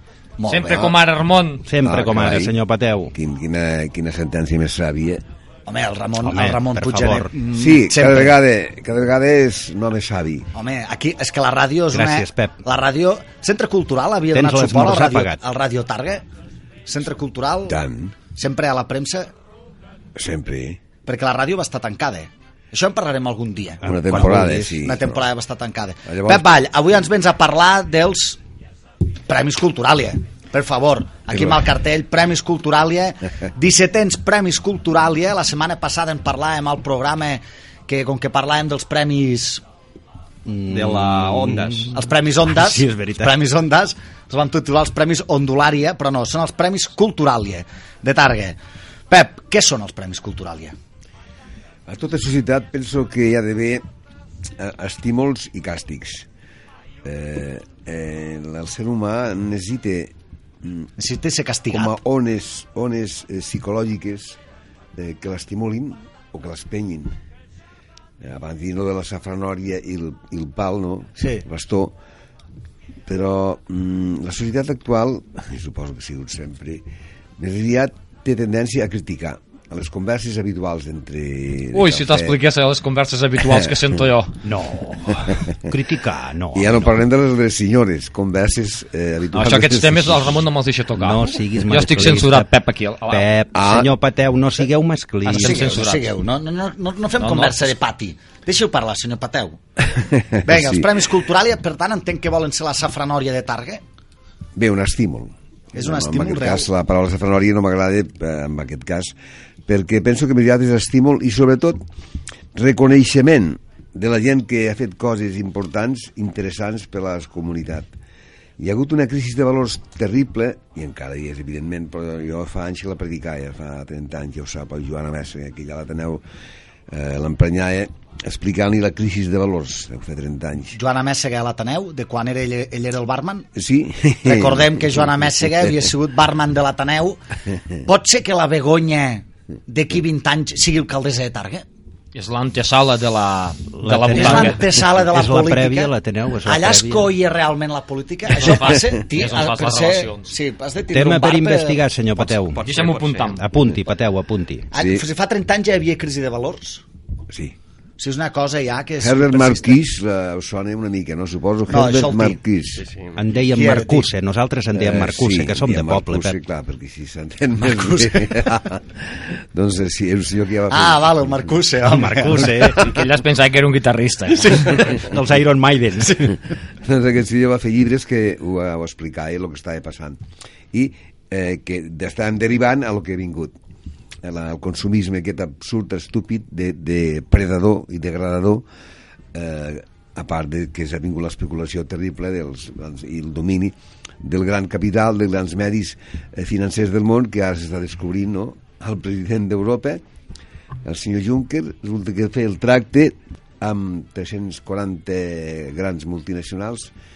Molt Sempre bé. com ara Ramon. Sempre Ah, com ara, carai. senyor Pateu. Quin, quina, quina sentència més sàvia. Home, el Ramon, Home, el Ramon per Puiggerer... favor. mm, Sí, cada sempre. vegada, cada vegada és un home savi. Home, aquí és que la ràdio és Gràcies, una... Pep. La ràdio... Centre Cultural havia Tens donat suport al l'esmorzar ràdio, pagat. al ràdio Targa. Centre Cultural... Tant. Sempre a la premsa, Sempre. eh? perquè la ràdio va estar tancada. eh? Això en parlarem algun dia. Una quan temporada, eh, vulguis. sí. una temporada va estar tancada. Ah, llavors- Pep Vall, avui ens vens a parlar dels Premis Culturàlia. Per favor, aquí amb el cartell, Premis Culturàlia, 17 Premis Culturàlia. La setmana passada en parlàvem al programa que, com que parlàvem dels Premis De la Ondes. els Premis Ondas, Ah, sí, és veritat. els Premis Ondas, els vam titular els Premis Ondulària, però no, són els Premis Culturàlia, de Targa. Pep, què són els Premis Culturàlia? A tota societat penso que hi ha d'haver eh, estímuls i càstigs. Eh, eh, el ser humà necessita Necessita ser com a castigat. ones, ones eh, psicològiques eh, que l'estimulin o que l'espenyin. eh, abans dir lo de la safranòria i el, i el pal, no? Sí. El bastó. Però mm, la societat actual, i suposo que ha sigut sempre, més aviat té tendència a criticar a les converses habituals entre... de Ui, si cafè. t'expliqués les converses habituals que sento jo. No, criticar, no. I ja no parlem de les de les senyores, converses No, eh, habituals... això, aquests de les temes el Ramon no me'ls deixa tocar. No siguis Jo estic masclista. censurat, Pep, aquí. a la- Pep, Ah. senyor Pateu, no sigueu masclistes. Estem Sigueu, censurats. sigueu. No, no, no, no, no fem No, no. conversa de pati. Deixeu parlar, senyor Pateu. Vinga, els Premis Culturalia, per tant, entenc que volen ser la safranòria de Targa. Bé, un estímul. És un No, estímul En aquest real. cas, la paraula safranòria no m'agrada, eh, en aquest cas, perquè penso que mediat és estímul i, sobretot, reconeixement de la gent que ha fet coses importants, interessants per a la comunitat. Hi ha hagut una crisi de valors terrible, i encara hi és, evidentment, però jo fa anys que la predicava, fa 30 anys, ja ho sap, el Joan Amessa, que ja la teneu, eh, l'emprenyava, explicant-li la crisi de valors, deu fer 30 anys. Joana Mèssega a l'Ateneu, de quan era ell, ell era el barman. Sí? Recordem que Joana Mèssega havia sigut barman de l'Ateneu. Pot ser que la Begonya d'aquí 20 anys sigui alcaldessa de Targa? És l'antesala de la, de la L'Ateneu. És butaca. l'antesala de la És la política. prèvia, l'Ateneu, és la Allà es prèvia. coia realment la política. Això on fas- passa. és on has- fas per les ser- relacions. Sí, has de tindre Tema un bar per investigar, senyor Pateu. pot Deixa'm-ho ser, pot ser. apuntar. Apunti, Pateu, apunti. Ah, Sí. si fa 30 anys ja hi havia crisi de valors. Sí. O sigui, és una cosa ja que... és Herbert persistent. Marquis, la, us sona una mica, no? No, Suposo Herbert això el tinc. Marquis. Sí, sí. En deien Qui era, Marcuse, nosaltres en Eh, dèiem Marcuse, que som diem de poble, Marcuse, Pep. clar, perquè si s'entén Marcuse. doncs eh, sí, és un senyor que ja va fer... Ah, val, el Marcuse. El Marcuse, Que ell es pensava que era un guitarrista. eh? Sí. dels Iron Maiden. doncs aquest senyor va fer llibres que ho, eh, ho explicava el que estava passant. I eh, que estàvem derivant a lo que he vingut. Eh, La, el consumisme aquest absurd, estúpid, de, de predador i degradador, eh, a part de que s'ha vingut l'especulació terrible dels, dels, i el domini del gran capital, dels grans medis eh, financers del món, que ara s'està descobrint, no?, el president d'Europa, el senyor Juncker resulta que fer el tracte amb 340 grans multinacionals